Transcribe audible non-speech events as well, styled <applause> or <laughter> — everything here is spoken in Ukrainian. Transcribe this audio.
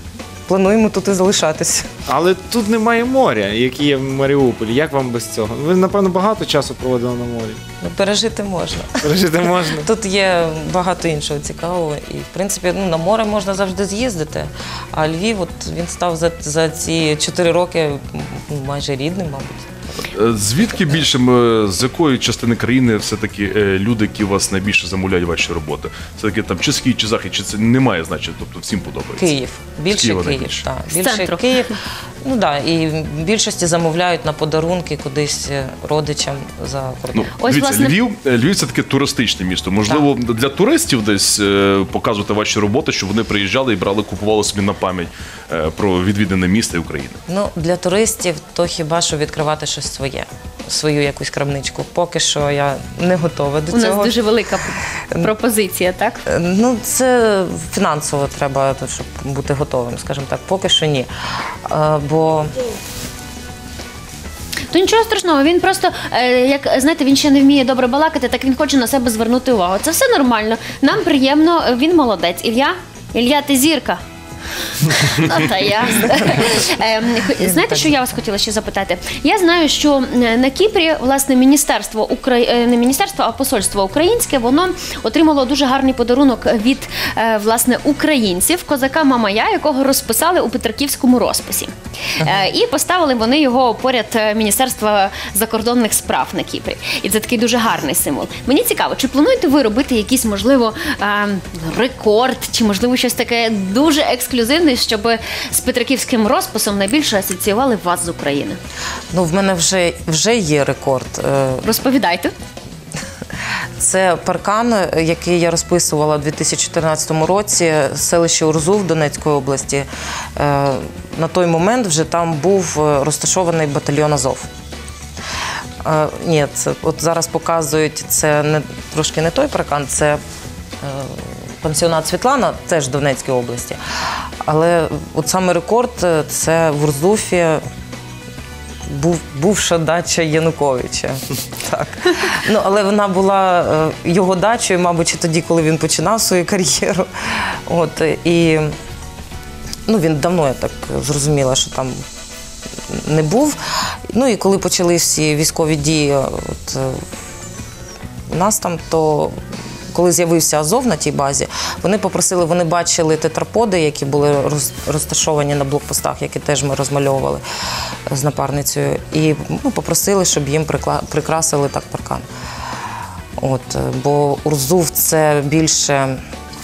плануємо тут і залишатися. Але тут немає моря, яке є в Маріуполі. Як вам без цього? Ви, напевно, багато часу проводили на морі. Ну, пережити можна. Пережити можна. Тут є багато іншого цікавого, і в принципі ну, на море можна завжди з'їздити. А Львів, от він став за, за ці чотири роки майже рідним, мабуть. Е, Звідки більше з якої частини країни все-таки е, люди, які вас найбільше замовляють ваші роботи? Все таки там чи схід, чи захід, чи це не має значення, тобто всім подобається. Київ. Більше Києва Київ. Так, більше центру. Київ. Ну да, і в більшості замовляють на подарунки кудись е, родичам за кордон. Ну, Ось, власне- Львів, е, Львів це таке туристичне місто. Можливо, для туристів десь е, показувати ваші роботи, щоб вони приїжджали і брали, купували собі на пам'ять е, про відвідане місто і України. Ну, для туристів то хіба що відкривати щось своє, свою якусь крамничку. Поки що я не готова до У цього. нас дуже велика пропозиція, так? Е, Ну, це фінансово треба, щоб бути готовим, скажімо так. Поки що ні. Е, Бо То нічого страшного, він просто, е, як знаєте, він ще не вміє добре балакати, так він хоче на себе звернути увагу. Це все нормально. Нам приємно, він молодець. Ілля? Ілля, ти зірка. Ну, та ясно. Ем, Знаєте, що я вас хотіла ще запитати? Я знаю, що на Кіпрі власне міністерство Укра... е, не міністерство, а посольство українське воно отримало дуже гарний подарунок від е, власне українців, козака Мамая, якого розписали у Петриківському розписі. Е, І поставили вони його поряд Міністерства закордонних справ на Кіпрі. І це такий дуже гарний символ. Мені цікаво, чи плануєте ви робити якийсь, можливо, е, рекорд, чи можливо щось таке дуже ексклюзивне, щоб з Петриківським розписом найбільше асоціювали вас з України? Ну, в мене вже, вже є рекорд. Е, Розповідайте. Це паркан, який я розписувала у 2014 році, селище Урзув Донецької області. Е, На той момент вже там був е, розташований батальйон Азов. Ні, це от зараз показують це не трошки не той паркан, це пансіонат Світлана, теж в Донецькій області. Але от саме рекорд е, це в Урзуфі був, бувша дача Януковича. <laughs> Так. Ну, але вона була е, його дачею, мабуть, тоді, коли він починав свою кар'єру. От, і ну, він давно, я так зрозуміла, що там не був. Ну і коли почали всі військові дії от, е, у нас там, то коли з'явився Азов на тій базі, вони попросили, вони бачили тетраподи, які були роз- розташовані на блокпостах, які теж ми розмальовували з напарницею, і ну, попросили, щоб їм прикрасили так паркан. От, е, бо Урзув це більше